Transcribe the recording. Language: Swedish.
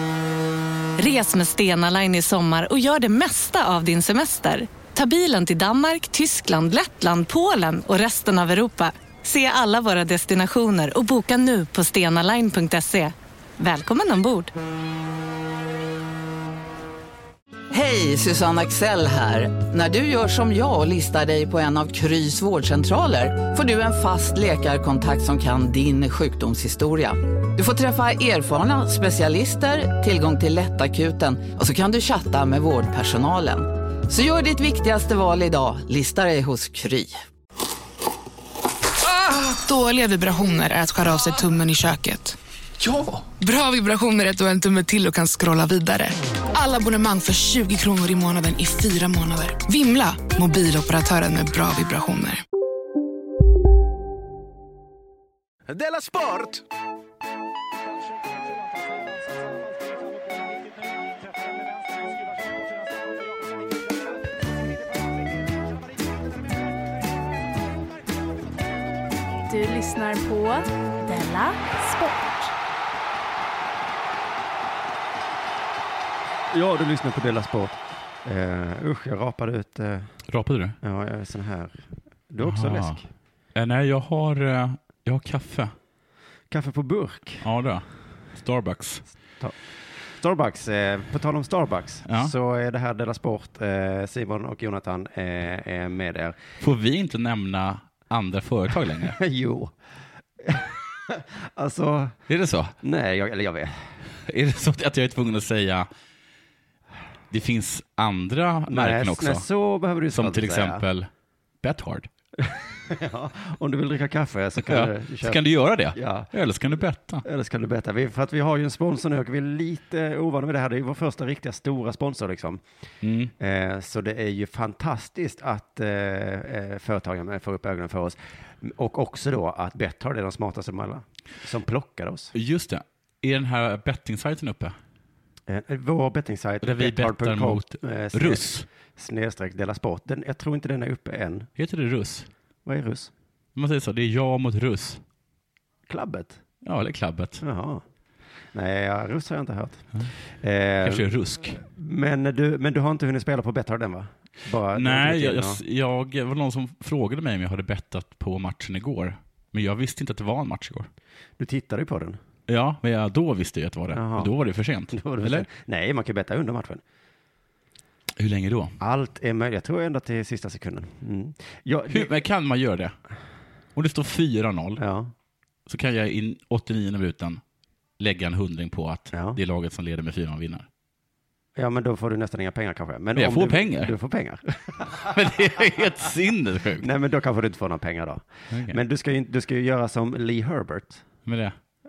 Res med Stena Line i sommar och gör det mesta av din semester. Ta bilen till Danmark, Tyskland, Lettland, Polen och resten av Europa. Se alla våra destinationer och boka nu på stenaline.se. Välkommen ombord! Hej, Susanne Axel här. När du gör som jag och listar dig på en av Krys vårdcentraler får du en fast läkarkontakt som kan din sjukdomshistoria. Du får träffa erfarna specialister, tillgång till lättakuten och så kan du chatta med vårdpersonalen. Så gör ditt viktigaste val idag, listar dig hos Kry. Dåliga vibrationer är att skära av sig tummen i köket. Ja! Bra vibrationer är att du har en tumme till och kan scrolla vidare. Alla abonnemang för 20 kronor i månaden i fyra månader. Vimla! Mobiloperatören med bra vibrationer. Della Sport! Du lyssnar på Della Sport. Ja, du lyssnar på Della Sport. Uh, usch, jag rapade ut. eh, Rapade du? ja, jag är sån här. Du har också Aha. läsk. Eh, nej, jag har, eh, jag har kaffe. Kaffe på burk. Ja, då. Starbucks. Starbucks. eh, på tal om Starbucks Ja. så är det här Della Sport. eh, Simon och Jonathan eh, är med er. Får vi inte nämna andra företag längre? jo. alltså, Är det så? nej, jag, eller jag vet. Är det så att jag är tvungen att säga det finns andra märken nej, också? nej, så behöver du som inte till säga. exempel Bethard. ja, om du vill dricka kaffe så kan Ja. du Så köpa. kan du göra det. Ja. Eller så kan du betta. Eller så kan du berätta. Vi, för att vi har ju en sponsor nu och vi är lite ovana med det här. Det är ju vår första riktiga stora sponsor liksom. Mm. Eh, så det är ju fantastiskt att eh, eh, företagen får upp ögonen för oss. Och också då att Betthard är de smartaste av dem alla. Som plockar oss. Just det. Är den här bettingsajten uppe? Eh, vår bettingsajt. Där vi bettar betthard.com, mot eh, sne- russ. Snedstreck dela sport. Den, jag tror inte den är uppe än. Heter det russ? Vad är russ? Man säger så, det är jag mot russ. Klabbet? Ja, eller klabbet. Jaha. Nej, ja, russ har jag inte hört. Kanske Eh, är rusk. men, du, men du har inte hunnit spela på Betthard än va? Bara, Nej, du har jag, inte jag, gått in jag det var någon som frågade mig om jag hade bettat på matchen igår. Men jag visste inte att det var en match igår. och- Du tittade ju på den. Ja, men jag, då visste jag att det var det. Jaha. Men då var det för sent. Då var det- Eller? Nej, man kan ju betta under matchen. Hur länge då? Allt är möjligt. Jag tror ända till sista sekunden. Mm. Ja, Hur, men kan man göra det? Om det står 4-0 ja, så kan jag i 89 minuten lägga en hundring på att Ja. det är laget som leder med 4-0 vinner. ja, men då får du nästan inga pengar kanske. Men jag om får du, pengar. Du får pengar. Men det är helt sinnessjukt. Nej, men då kanske du inte får några pengar då. Okej. Men du ska, ju, du ska ju göra som Lee Herbert. Med det?